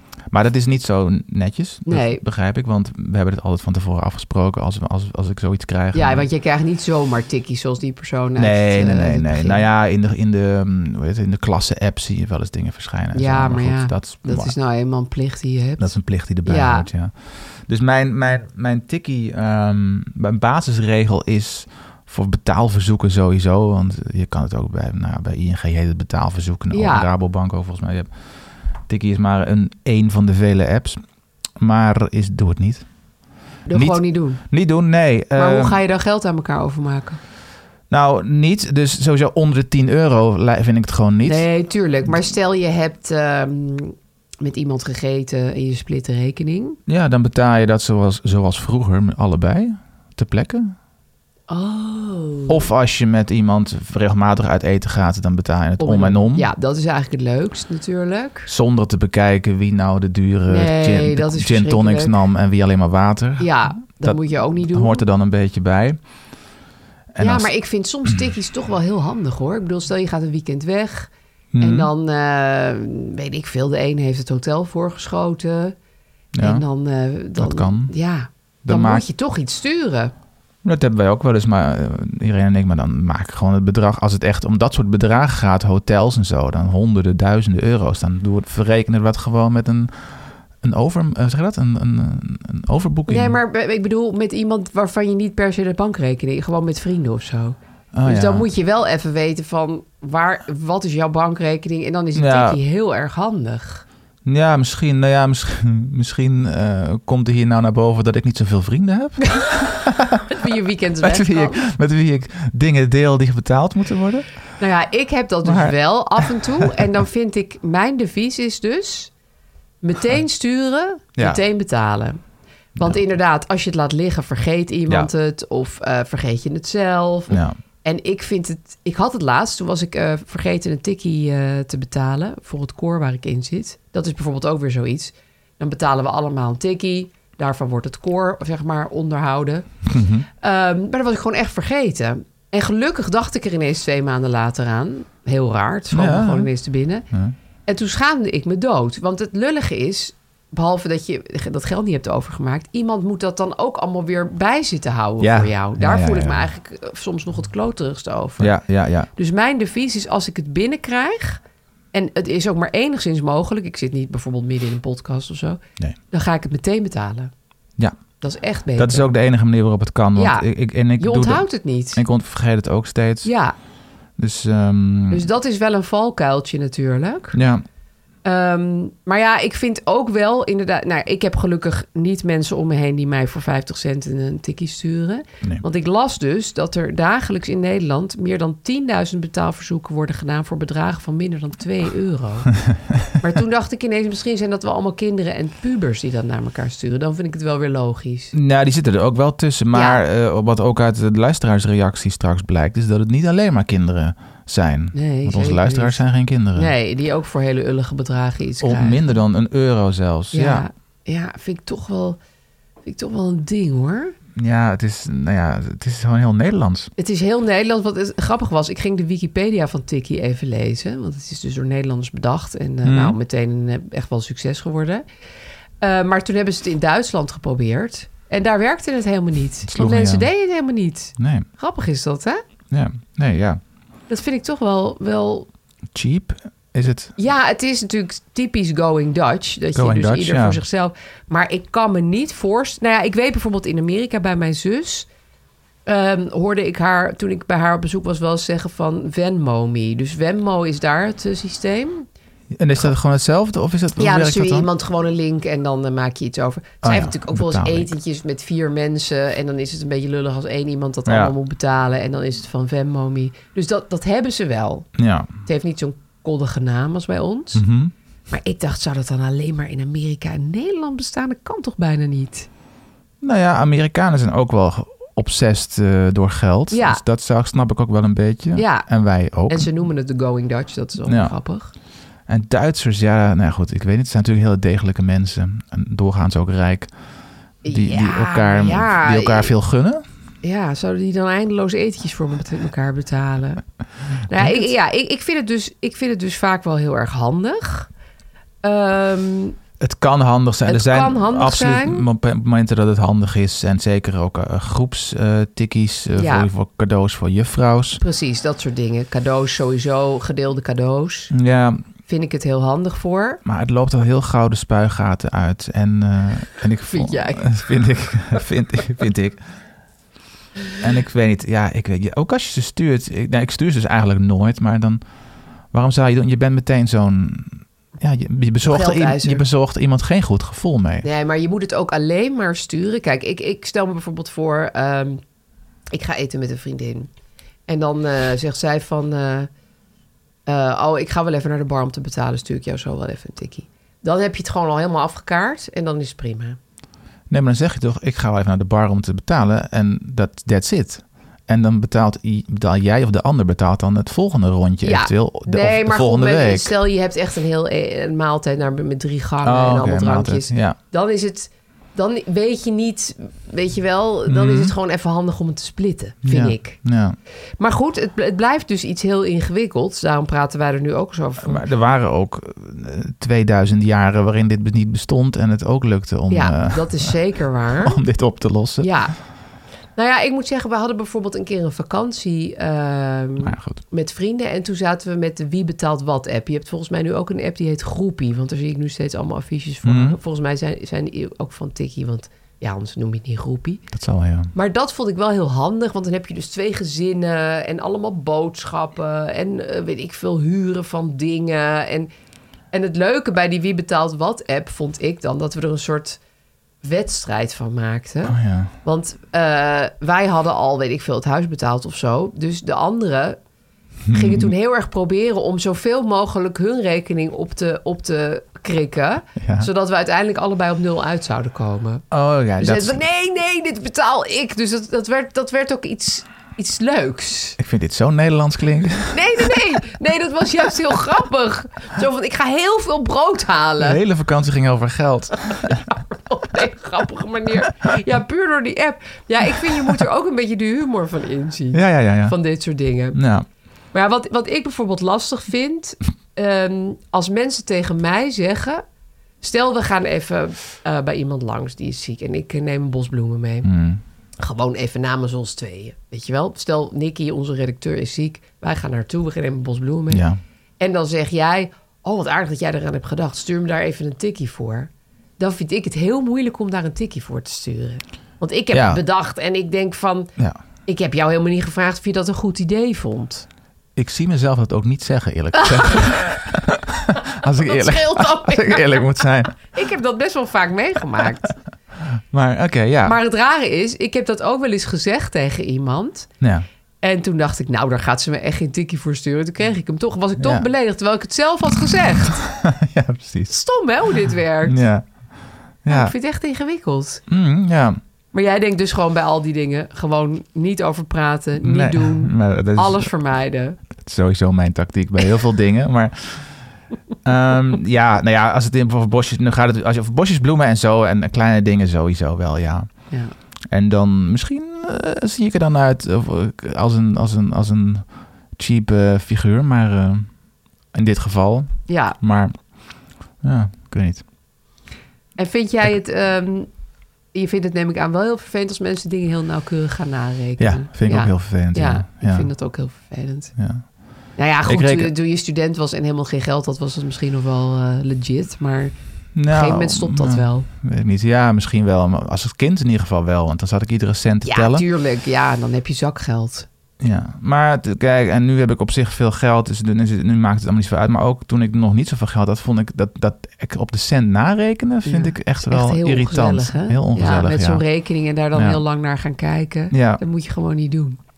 Maar dat is niet zo netjes. Dat Nee. begrijp ik. Want we hebben het altijd van tevoren afgesproken als, we- als, als ik zoiets krijg. Ja, En- want je krijgt niet zomaar tikkies zoals die persoon. uit Nee, het, nee, eh, nee, het nee. begin. Nou ja, in de, in de, hm, hoe heet het, in de klasse-app zie je wel eens dingen verschijnen. en zo. ja, maar goed, ja, dat is, dat is nou eenmaal een plicht die je hebt. dat is een plicht die erbij Ja. hoort, ja. Dus mijn, mijn, mijn tikkie, ehm, mijn basisregel is voor betaalverzoeken sowieso. Want je kan het ook bij, nou, bij ING heet het betaalverzoeken. Ook Ja. Rabobank ook volgens mij. Je hebt- Tikkie is maar een, een van de vele apps. Maar is, doe het niet. Dat niet- gewoon niet doen. Niet doen, nee. Maar hoe Ehm, ga je dan geld aan elkaar overmaken? Nou, niet. Dus sowieso onder de 10 euro li- vind ik het gewoon niet. Nee, tuurlijk. Maar stel je hebt ehm, met iemand gegeten en je split de rekening. Ja, dan betaal je dat zoals, zoals vroeger met allebei ter plekke. Oh. Of als je met iemand regelmatig uit eten gaat, dan betaal je het om, en om. Ja, dat is eigenlijk het leukst natuurlijk. Zonder te bekijken wie nou de dure Nee, gin, dat is gin tonics verschrikkelijk. nam en wie alleen maar water. Ja, dat, Dat moet je ook niet doen. Hoort er dan een beetje bij. En ja, als- maar ik vind soms tikkies toch wel heel handig hoor. Ik bedoel, stel je gaat een weekend weg Hmm. en dan eh, weet ik veel. De een heeft het hotel voorgeschoten. Ja. En dan, eh, dan. Dat kan. Ja, dan, maak- moet je toch iets sturen. Dat hebben wij ook wel eens, maar eh, iedereen en ik, maar dan maak ik gewoon het bedrag. Als het echt om dat soort bedragen gaat, hotels en zo, dan honderden, duizenden euro's. Dan doe het, verrekenen we dat gewoon met een, een, over, eh, zeg je dat? Een, een, een- een overboeking. Nee, maar be- ik bedoel, met iemand waarvan je niet per se de bankrekening, gewoon met vrienden of zo. Oh, dus ja. dan moet je wel even weten van waar, wat is jouw bankrekening? En dan is een Ja. tikkie heel erg handig. Ja, misschien, nou ja, misschien, misschien eh, komt er hier nou naar boven dat ik niet zoveel vrienden heb. Met je weekend met, weg. wie kan. ik, met wie ik dingen deel die betaald moeten worden. Nou ja, ik heb dat dus Maar- wel af en toe. En dan vind ik, mijn devies is dus meteen sturen, Ja. meteen betalen. Want inderdaad, als je het laat liggen, vergeet iemand Ja. het of eh, vergeet je het zelf. Ja. En ik vind het, ik had het laatst, toen was ik eh, vergeten een tikkie eh, te betalen voor het koor waar ik in zit. Dat is bijvoorbeeld ook weer zoiets. Dan betalen we allemaal een tikkie. Daarvan wordt het koor, zeg maar, onderhouden. Mhm. Ehm, maar dat was ik gewoon echt vergeten. En gelukkig dacht ik er ineens twee maanden later aan. Heel raar, het schoot me Ja. gewoon ineens te binnen. En toen schaamde ik me dood. Want het lullige is, behalve dat je dat geld niet hebt overgemaakt... iemand moet dat dan ook allemaal weer bij zitten houden Ja. voor jou. Ja, Daar ja, voel ik ja. me eigenlijk eh, soms nog het kloterigste over. ja, ja, ja. Dus mijn devies is als ik het binnenkrijg... en het is ook maar enigszins mogelijk... ik zit niet bijvoorbeeld midden in een podcast of zo... Nee. dan ga ik het meteen betalen. Ja, Dat is echt beter. dat is ook de enige manier waarop het kan. Want Ja. ik, ik, en ik je doe onthoudt dat, het niet. Ik ont- vergeet het ook steeds. Ja, Dus, ehm, dus dat is wel een valkuiltje natuurlijk. ja. Ehm, maar ja, ik vind ook wel inderdaad... Nou, ik heb gelukkig niet mensen om me heen die mij voor 50 cent een- een tikkie sturen. Nee. Want ik las dus dat er dagelijks in Nederland... meer dan 10.000 betaalverzoeken worden gedaan... voor bedragen van minder dan 2 euro. maar toen dacht ik ineens... misschien zijn dat wel allemaal kinderen en pubers die dat naar elkaar sturen. Dan vind ik het wel weer logisch. Nou, die zitten er ook wel tussen. Maar eh, wat ook uit de luisteraarsreactie straks blijkt, is dat het niet alleen maar kinderen zijn. Nee, Want onze zeker luisteraars niet. zijn geen kinderen. Nee, die ook voor hele ullige bedragen iets Of krijgen. minder dan een euro zelfs. Ja, Ja, ja. ja vind, ik toch wel, vind ik toch wel een ding hoor. het, is, nou ja het is gewoon heel Nederlands. Het is heel Nederlands. Wat het grappig was, ik ging de Wikipedia van Tikkie even lezen. Want het is dus door Nederlanders bedacht. En Mhm. eh, nou, meteen een, eh, echt wel een succes geworden. Eh, maar toen hebben ze het in Duitsland geprobeerd. En daar werkte het helemaal niet. sloeg Want niet mensen aan. deden het helemaal niet. Nee, Grappig is dat, hè? ja. Nee, ja. Dat vind ik toch wel... wel... Cheap is het. Ja, het is natuurlijk typisch going Dutch. Dat Going je dus Dutch, ieder ja. voor zichzelf... Maar ik kan me niet voorstellen... Nou ja, ik weet bijvoorbeeld in Amerika bij mijn zus... Ehm, hoorde ik haar, toen ik bij haar op bezoek was, wel eens zeggen van Venmo me. Dus Venmo is daar het eh, systeem. En is dat gewoon hetzelfde? Of is dat, hoe ja, dan werkt stuur dat je dan? Oh iemand gewoon een link en dan eh, maak je iets over. Het zijn ja, natuurlijk ook wel eens betaling. etentjes met vier mensen. En dan is het een beetje lullig als één iemand dat Ja. allemaal moet betalen. En dan is het van Venmo me. Dus dat, dat hebben ze wel. Ja. Het heeft niet zo'n koddige naam als bij ons. Mhm. Maar ik dacht, zou dat dan alleen maar in Amerika en Nederland bestaan? Dat kan toch bijna niet? Nou ja, Amerikanen zijn ook wel ge- obsessed eh, door geld. Ja. Dus dat zou, snap ik ook wel een beetje. Ja. En wij ook. En ze noemen het de Going Dutch. Dat is wel Ja. grappig. En Duitsers, ja, nou ja, goed, ik weet niet. Het zijn natuurlijk hele degelijke mensen. En doorgaans ook rijk. Die, die Ja, elkaar, ja, die elkaar ik- veel gunnen? Ja, zouden die dan eindeloos etentjes voor me met elkaar betalen? nou, ik, ja, ik, ik, vind het dus, ik vind het dus vaak wel heel erg handig. Ehm, Het kan handig zijn. Het er zijn kan handig absoluut zijn. mom- eh, momenten dat het handig is. En zeker ook eh, groepstikkies eh, Ja. voor, voor cadeaus voor juffrouws. precies, dat soort dingen. Cadeaus sowieso, gedeelde cadeaus. Ja, Vind ik het heel handig voor. maar het loopt al heel gauw de spuigaten uit. En, eh, en ik Vind vo- jij? Vind ik, vind, ik- vind ik. En ik weet niet, ja, ik weet, ja, ook als je ze stuurt. Ik, nou, ik stuur ze dus eigenlijk nooit, maar dan. Waarom zou je doen? Je bent meteen zo'n. Ja, je, je, bezorgt er i- Geldeiser. je bezorgt iemand geen goed gevoel mee. Nee, maar je moet het ook alleen maar sturen. Kijk, ik, ik stel me bijvoorbeeld voor... ehm, ik ga eten met een vriendin. En dan eh, zegt zij van... eh, eh, oh, ik ga wel even naar de bar om te betalen. Stuur ik jou zo wel even een tikkie. Dan heb je het gewoon al helemaal afgekaart. En dan is het prima. Nee, maar dan zeg je toch, ik ga wel even naar de bar om te betalen en dat that's it. En dan betaalt, i- betaal jij of de ander betaalt dan het volgende rondje eventueel de, of de maar volgende goed, met- week. Stel, je hebt echt een heel e- een maaltijd naar, met drie gangen Oh, en oké, allemaal maaltijd, drankjes. ja. Dan is het... Dan weet je niet, weet je wel, dan is het gewoon even handig om het te splitten, vind Mhm. Ja, ik. Ja, Maar goed, het, bl- het blijft dus iets heel ingewikkelds. Daarom praten wij er nu ook zo over. maar er waren ook eh, 2000 jaren waarin dit be- niet bestond en het ook lukte om, ja, eh, Oh. dat is zeker waar. om dit op te lossen. Ja. Nou ja, ik moet zeggen, we hadden bijvoorbeeld een keer een vakantie ehm, Maar goed, met vrienden. En toen zaten we met de Wie betaalt wat app. Je hebt volgens mij nu ook een app die heet Groepie. Want daar zie ik nu steeds allemaal affiches van. Mhm. Volgens mij zijn, zijn die ook van Tikkie. Want ja, anders noem je het niet Groepie. dat zal wel, ja. Maar dat vond ik wel heel handig, want dan heb je dus twee gezinnen en allemaal boodschappen en eh, weet ik veel huren van dingen. En, en het leuke bij die Wie betaalt wat app vond ik dan dat we er een soort wedstrijd van maakten. Oh ja. Want eh, wij hadden al, weet ik veel, het huis betaald of zo. Dus de anderen gingen toen heel erg proberen om zoveel mogelijk hun rekening op te, op te krikken. Ja. Zodat we uiteindelijk allebei op nul uit zouden komen. Oh ja, Dus dat hij is- zei, nee, nee, dit betaal ik. Dus dat, dat, werd, dat werd ook iets, iets leuks. ik vind dit zo Nederlands klinken. Nee, nee, nee. Nee, dat was juist heel grappig. Zo van, ik ga heel veel brood De halen. hele vakantie ging over geld. Op een grappige manier. Ja, puur door die app. Ja, ik vind, je moet er ook een beetje de humor van inzien. Ja, ja, ja. ja. Van dit soort dingen. Nou, Maar ja, wat, wat ik bijvoorbeeld lastig vind... ehm, als mensen tegen mij zeggen... Stel, we gaan even eh, bij iemand langs die is ziek... en ik eh, neem een bos bloemen mee. Hmm. Gewoon even namens ons tweeën. Weet je wel? Stel, Nicky, onze redacteur, is ziek. Wij gaan naartoe, we gaan even een bos bloemen mee. ja. En dan zeg jij... Oh, wat aardig dat jij eraan hebt gedacht. Stuur me daar even een tikkie voor. Dan vind ik het heel moeilijk om daar een tikkie voor te sturen. Want ik heb Ja. het bedacht en ik denk van... ja. Ik heb jou helemaal niet gevraagd of je dat een goed idee vond. Ik zie mezelf dat ook niet zeggen, eerlijk gezegd. als, ik Dat eerlijk, scheelt al. als ik eerlijk moet zijn. Ik heb dat best wel vaak meegemaakt. Maar oké, ja. Maar het rare is, ik heb dat ook wel eens gezegd tegen iemand. ja. En toen dacht ik, nou, daar gaat ze me echt geen tikkie voor sturen. Toen kreeg ik hem toch, was ik toch Ja. beledigd, terwijl ik het zelf had gezegd. ja, precies. Stom, hè, hoe dit werkt. Ja. Ja, Ja. Nou, Ik vind het echt ingewikkeld. Mm, ja. Maar jij denkt dus gewoon bij al die dingen, gewoon niet over praten, niet Nee, Mm, dus- doen, maar dat is alles vermijden. sowieso mijn tactiek bij heel veel dingen. Maar ehm, ja, nou ja, als het in voor bosjes, dan gaat het als je over bosjes, bloemen en zo en kleine dingen sowieso wel, ja. Ja. En dan misschien eh, zie ik er dan uit of, eh, als een, als een, als een cheap eh, figuur, maar eh, in dit geval. ja. Maar ja, ik weet niet. En vind jij het, ehm, je vindt het neem ik aan wel heel vervelend als mensen dingen heel nauwkeurig gaan Ja, narekenen. vind ik ook heel vervelend. Ja, Ja, ja. ik vind dat ook heel vervelend. Ja. Nou ja, goed, Ik reken- toen- toen je student was en helemaal geen geld had, was het misschien nog wel eh, legit. Maar op een Nou, gegeven moment stopt dat nou, wel. Weet ik niet. Ja, misschien wel. Maar als het kind in ieder geval wel. Want dan zat ik iedere cent te Ja, tellen. tuurlijk. Ja, dan heb je zakgeld. Ja, maar t- kijk, en nu heb ik op zich veel geld, dus nu, nu maakt het allemaal niet zo uit. Maar ook toen ik nog niet zoveel geld had, vond ik dat, dat ik op de cent narekenen, vind Ja, ik echt Het is wel irritant. ongezellig, hè? Heel ongezellig, Ja, ja. met zo'n rekening en daar dan Ja. heel lang naar gaan kijken. Ja. Dat moet je gewoon niet doen.